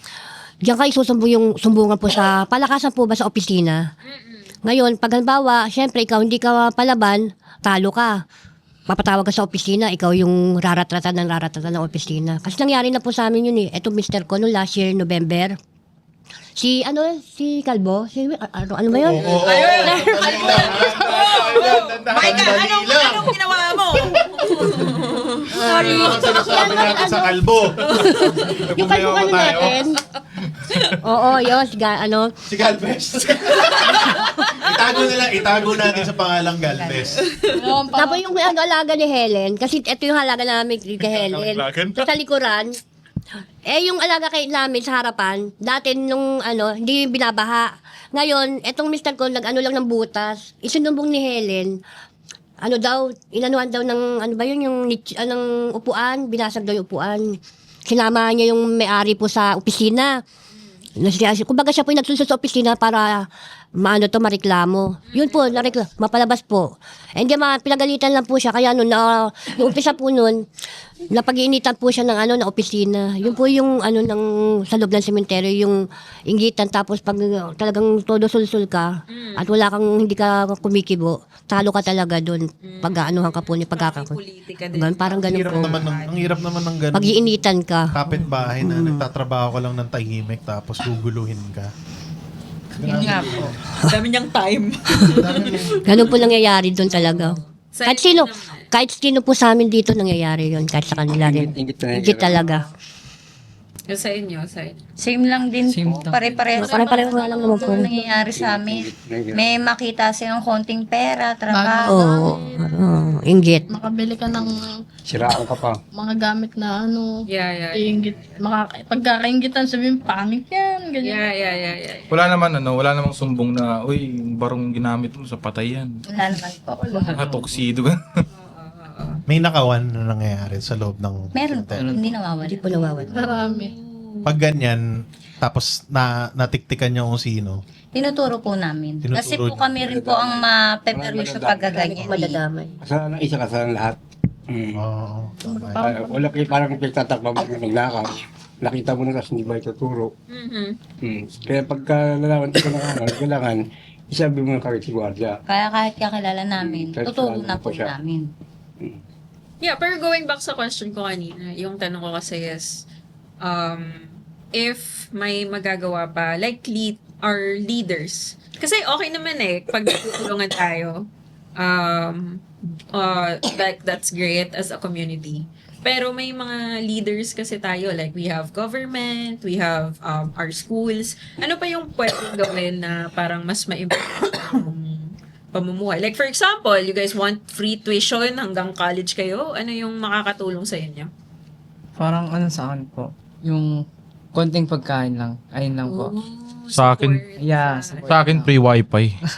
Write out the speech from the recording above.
diyan kayo susumbong yung sumbungan po sa palakasan po ba sa opisina. Ngayon, pag halimbawa, syempre ikaw hindi ka palaban, talo ka. Papatawag ka sa opisina, ikaw yung raratratan ng raratratan ng opisina. Kasi nangyari na po sa amin yun eh. Ito Mr. Ko, no, last year, November. Si, ano, si Kalbo? Si, ano, ano ba yun? Micah, anong, anong ginawa mo? Sorry. Sinasabi natin sa kalbo. Yung kalbo ano natin? Oo, yun. Si, ano, Si Galvez. itago nila, itago natin sa pangalang Galvez. Ano, Tapos yung ano, alaga ni Helen, kasi ito yung alaga namin kay Helen. So, sa likuran, eh yung alaga kay namin sa harapan, dati nung ano, hindi binabaha. Ngayon, etong Mr. Ko, nag-ano lang ng butas, isinumbong ni Helen, ano daw, inanuan daw ng, ano ba yun, yung nit- anong upuan, binasag daw yung upuan. Sinama niya yung may-ari po sa opisina. Nasi- Kumbaga siya po yung nagsusunod sa opisina para maano to, mareklamo. Yun po, narekla, mapalabas po. Hindi, ma, pinagalitan lang po siya. Kaya ano, na, yung umpisa po nun, napag-iinitan po siya ng ano, na opisina. Yun po yung ano, ng, sa loob ng sementeryo, yung inggitan. Tapos pag uh, talagang todo sulsul ka, at wala kang, hindi ka kumikibo, talo ka talaga doon. Pag anuhan ka po ni pagkakako. Politika din. Parang Ang ganun hirap po. naman ng, ang hirap naman ng ganun. Pag-iinitan ka. Kapit-bahay na nagtatrabaho ka lang ng tahimik tapos guguluhin ka. Yun nga po. Dami niyang time. Ganun po nangyayari doon talaga. Sa Kahit sino, kahit sino po sa amin dito nangyayari yun. Kahit sa kanila rin. Ingit talaga. Yung Sa inyo, sa inyo. Same lang din Same po. lang. Pare-pareho Pare-pareho nga lang naman po. Ang nangyayari sa amin. May makita silang konting pera, trabaho. Oo. Oh, inggit. makabili ka ng Siraan ka pa. mga gamit na ano, Yeah, yeah. iingit, makaka- pagkakaingitan, sabihin, pangit yan, ganyan. Yeah, yeah, yeah, yeah. Wala naman ano, wala namang sumbong na, uy, yung barong ginamit mo sa patay yan. Wala naman po. Mga toksido ka. May nakawan na nangyayari sa loob ng... Meron po, hindi nawawala. Hindi po nawawala. Marami. Pag ganyan, tapos na natiktikan niya kung sino, Tinuturo po namin. Tinuturo Kasi po niyo. kami rin po ang mapeperwisyo pag gaganyan. Madadamay. Kasalanan ng isa, kasalanan lahat. Mm. oo. tama. Ah, wala kayo parang pinagtatakpa mo ng naglakaw. Nakita mo na kasi hindi ba ituturo. Mhm. Mm. Kaya pagka nalaman ko na ano, kailangan, isabi mo na kagad si Guardia. Kaya kahit kakilala namin, Kahit tuturo na po po siya. namin. Yeah, pero going back sa question ko kanina, yung tanong ko kasi is, um, if may magagawa pa, like lead, or leaders. Kasi okay naman eh, pag tutulungan tayo, um, uh, like that's great as a community. Pero may mga leaders kasi tayo, like we have government, we have um, our schools. Ano pa yung pwedeng gawin na parang mas ma-improve pamumuhay? Like for example, you guys want free tuition hanggang college kayo? Ano yung makakatulong sa inyo? Parang ano sa akin po, yung konting pagkain lang. Ayun lang po. Sa akin- support. Yeah, Sa akin, free wifi.